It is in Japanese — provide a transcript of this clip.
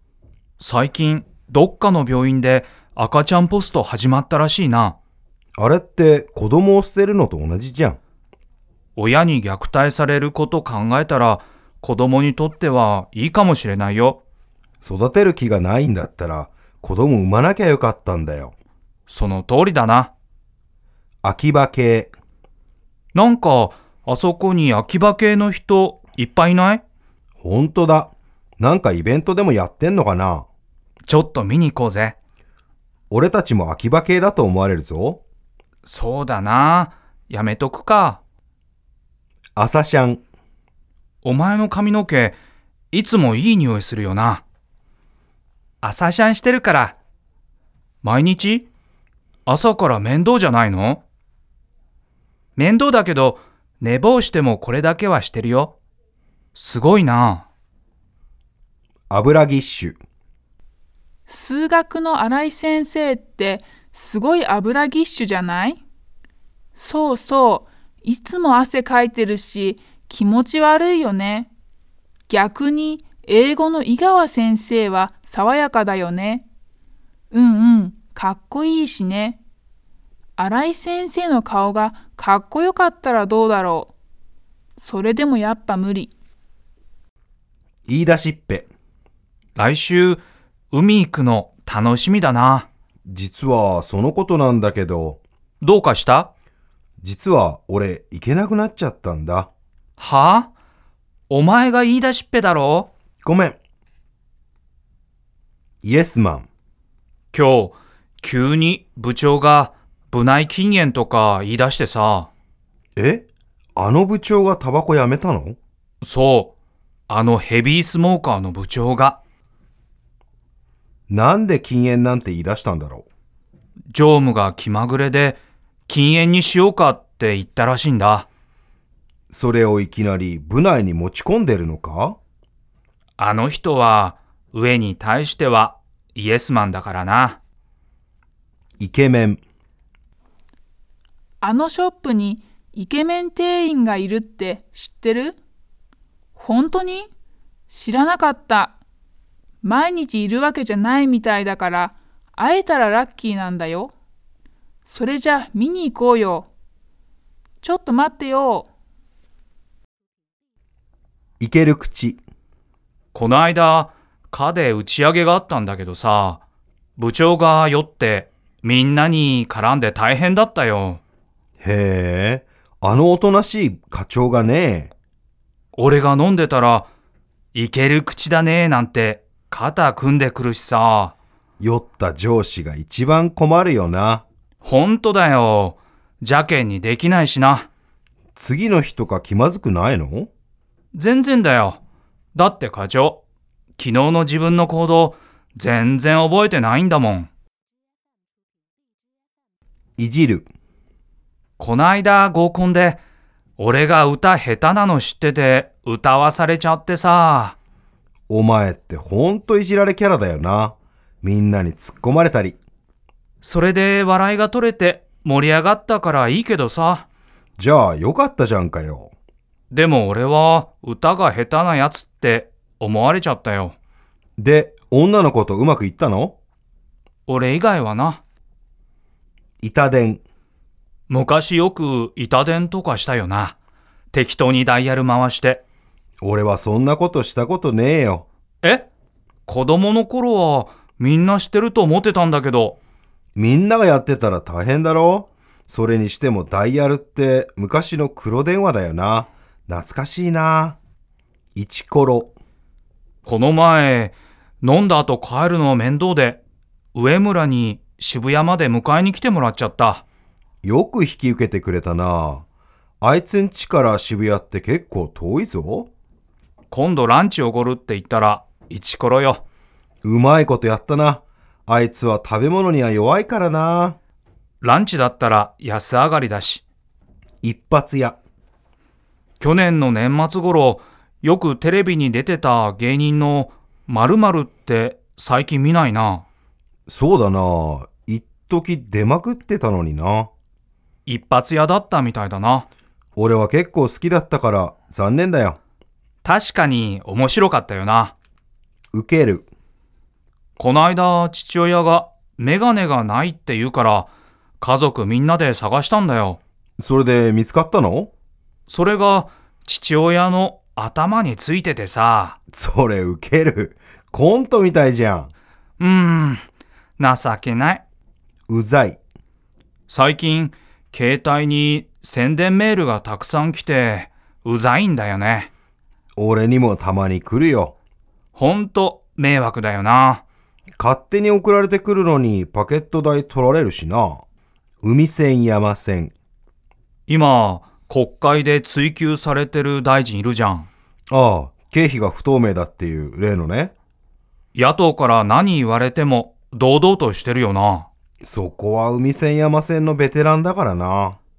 最近どっかの病院で赤ちゃんポスト始まったらしいなあれって子供を捨てるのと同じじゃん親に虐待されること考えたら子供にとってはいいかもしれないよ育てる気がないんだったら子供産まなきゃよかったんだよその通りだな秋葉系なんかあそこに秋葉系の人いっぱいいないほんとだなんかイベントでもやってんのかなちょっと見に行こうぜ俺たちも秋葉系だと思われるぞそうだなやめとくか朝シャンお前の髪の毛いつもいい匂いするよな朝シャンしてるから毎日朝から面倒じゃないの面倒だけど寝坊してもこれだけはしてるよすごいな油ぎっしゅ数学の新井先生ってすごい油ぎっしゅじゃないそうそういつも汗かいてるし気持ち悪いよね逆に英語の井川先生は爽やかだよねうんうんかっこいいしね新井先生の顔がかっこよかったらどうだろうそれでもやっぱ無理言い出しっぺ来週海行くの楽しみだな実はそのことなんだけどどうかした実は俺行けなくなっちゃったんだはあお前が言い出しっぺだろごめんイエスマン今日急に部長が部内禁煙とか言い出してさえあの部長がタバコやめたのそうあのヘビースモーカーの部長がなんで禁煙なんて言い出したんだろう常務が気まぐれで禁煙にしようかって言ったらしいんだそれをいきなり部内に持ち込んでるのかあの人は上に対してはイエスマンだからなイケメンあのショップにイケメン店員がいるって知ってる本当に知らなかった。毎日いるわけじゃないみたいだから、会えたらラッキーなんだよ。それじゃ見に行こうよ。ちょっと待ってよ。イケる口この間課で打ち上げがあったんだけどさ部長が酔ってみんなに絡んで大変だったよへえあのおとなしい課長がね俺が飲んでたら「いける口だね」なんて肩組んでくるしさ酔った上司が一番困るよなほんとだよ邪険にできないしな次の日とか気まずくないの全然だよだって課長昨日の自分の行動全然覚えてないんだもんいじるこないだ合コンで俺が歌下手なの知ってて歌わされちゃってさお前ってほんといじられキャラだよなみんなに突っ込まれたりそれで笑いが取れて盛り上がったからいいけどさじゃあよかったじゃんかよでも俺は歌が下手なやつって思われちゃったよで女の子とうまくいったの俺以外はな板伝昔よく板伝とかしたよな適当にダイヤル回して俺はそんなことしたことねえよえ子供の頃はみんな知ってると思ってたんだけどみんながやってたら大変だろそれにしてもダイヤルって昔の黒電話だよな。懐かしいな。イチコロ、この前飲んだ後帰るの面倒で上村に渋谷まで迎えに来てもらっちゃったよく引き受けてくれたな。あいつんちから渋谷って結構遠いぞ。今度ランチおごるって言ったらイチコロようまいことやったな。あいつは食べ物には弱いからな。ランチだったら安上がりだし一発屋、去年の年末頃よくテレビに出てた芸人の〇〇って最近見ないなそうだな。一時出まくってたのにな。一発屋だったみたいだな俺は結構好きだったから残念だよ。確かに面白かったよな受ける。こないだ父親がメガネがないって言うから家族みんなで探したんだよ。それで見つかったのそれが父親の頭についててさ。それ受ける。コントみたいじゃん。うーん、情けない。うざい。最近携帯に宣伝メールがたくさん来てうざいんだよね。俺にもたまに来るよ。ほんと迷惑だよな。勝手に送られてくるのにパケット代取られるしな。海線山線。今国会で追及されてる大臣いるじゃん。ああ、経費が不透明だっていう例のね。野党から何言われても堂々としてるよな。そこは海線山線のベテランだからな。